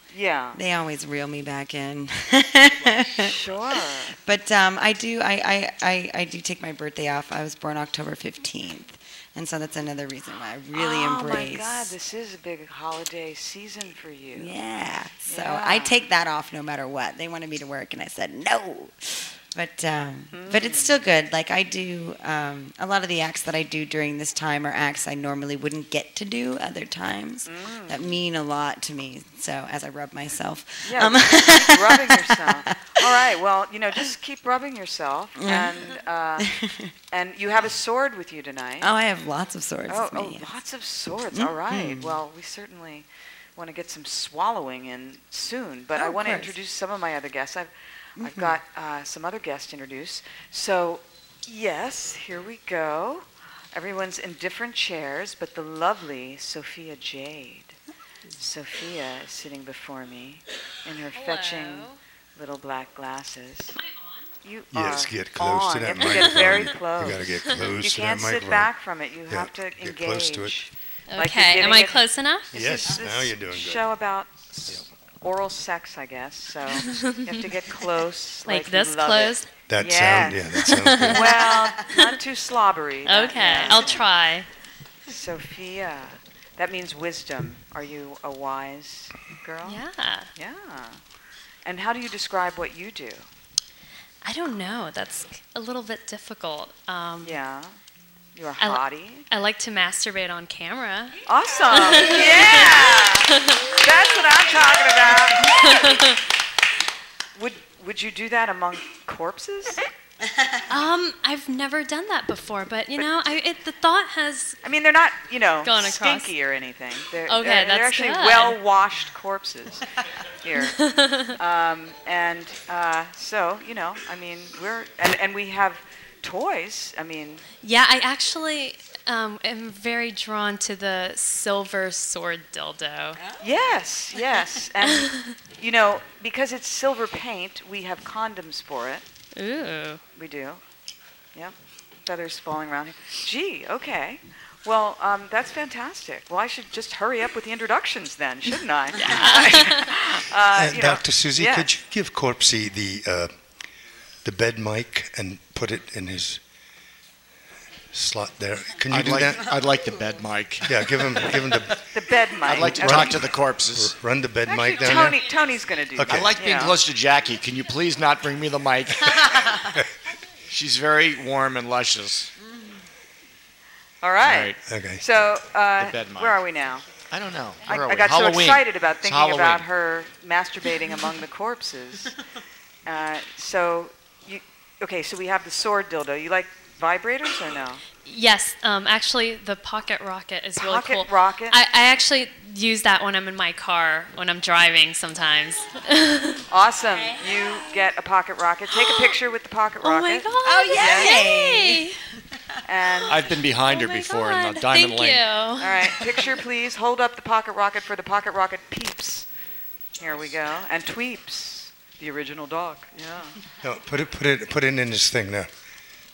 Yeah, they always reel me back in. sure. But um, I do, I, I, I, I do take my birthday off. I was born October 15th. And so that's another reason why I really oh embrace. my God, this is a big holiday season for you. Yeah. So Yeah. I take that off no matter what. They wanted me to work, and I said no. But um, but it's still good. Like I do um, a lot of the acts that I do during this time are acts I normally wouldn't get to do other times Mm. that mean a lot to me. So as I rub myself, Yeah, Um, keep rubbing yourself. All right. Well, you know, just keep rubbing yourself, Mm-hmm. and uh, and you have a sword with you tonight. oh, I have lots of swords. oh, with oh, me. Mm-hmm. lots of swords. All right. Well, we certainly want to get some swallowing in soon, but Oh, I of want to course. introduce some of my other guests. I've I've got uh, some other guests to introduce. So, yes, here we go. Everyone's in different chairs, but the lovely Sophia Jade. Sophia is sitting before me in her fetching little black glasses. You Yes, are get close on. to that you have to get very microphone. close. You gotta get close You to that can't sit microphone. back from it. You Yeah, have to engage. get close to it. Like you're Okay, am getting I it- close enough? This Yes, is- this now you're doing good. Show about s- oral sex, I guess. So you have to get close. Like you this love close? It. That Yes. sound, yeah, that sounds good. Well, not too slobbery. not- Okay, yeah. I'll try. Sophia, that means wisdom. Are you a wise girl? Yeah. Yeah. And how do you describe what you do? I don't know. That's a little bit difficult. Um, Yeah. You're I li- hottie. I like to masturbate on camera. Awesome. Yeah. That's what I'm talking about. Would would you do that among corpses? Um, I've never done that before, but you know, I, it, the thought has. I mean, they're not, you know, Going across. stinky or anything. They're, Okay, they're, that's they're actually good. well-washed corpses here. um, and uh, so, you know, I mean, we're and, and we have toys. I mean, Yeah, I actually um, am very drawn to the silver sword dildo. yes, yes, and you know, because it's silver paint, we have condoms for it. Ooh. We do. Yep. Feathers falling around here. Gee, okay. Well, um, that's fantastic. Well, I should just hurry up with the introductions then, shouldn't I? uh, Uh, you know, Dr. Susie, yeah. could you give Corpsey the uh, the bed mic and put it in his slot there? Can you I'd do like, that? I'd like the bed mic. Yeah, give him give him the the bed mic. I'd like to Okay. talk to the corpses. run the bed Actually, mic down Tony, Tony's going to do Okay. that. I like being yeah. close to Jackie. Can you please not bring me the mic? She's very warm and luscious. All right. there. Okay. So, uh, The bed mic. where are we now? I don't know. I, Where are I we? got Halloween. so excited about It's thinking about Halloween. her masturbating among the corpses. Uh, so, you, okay, so we have the sword dildo. You like vibrators or no? Yes, um, actually, the pocket rocket is really Pocket cool. rocket? I, I actually use that when I'm in my car when I'm driving sometimes. Awesome. You get a pocket rocket. Take a picture with the pocket Oh rocket. my god! Oh, yay! Yay! And I've been behind Oh her my before in the God, Diamond Thank Lane. you. all right, picture please. Hold up the pocket rocket for the pocket rocket peeps. Here we go. And Tweeps, the original dog. Yeah. No, put it put it put it in his thing now.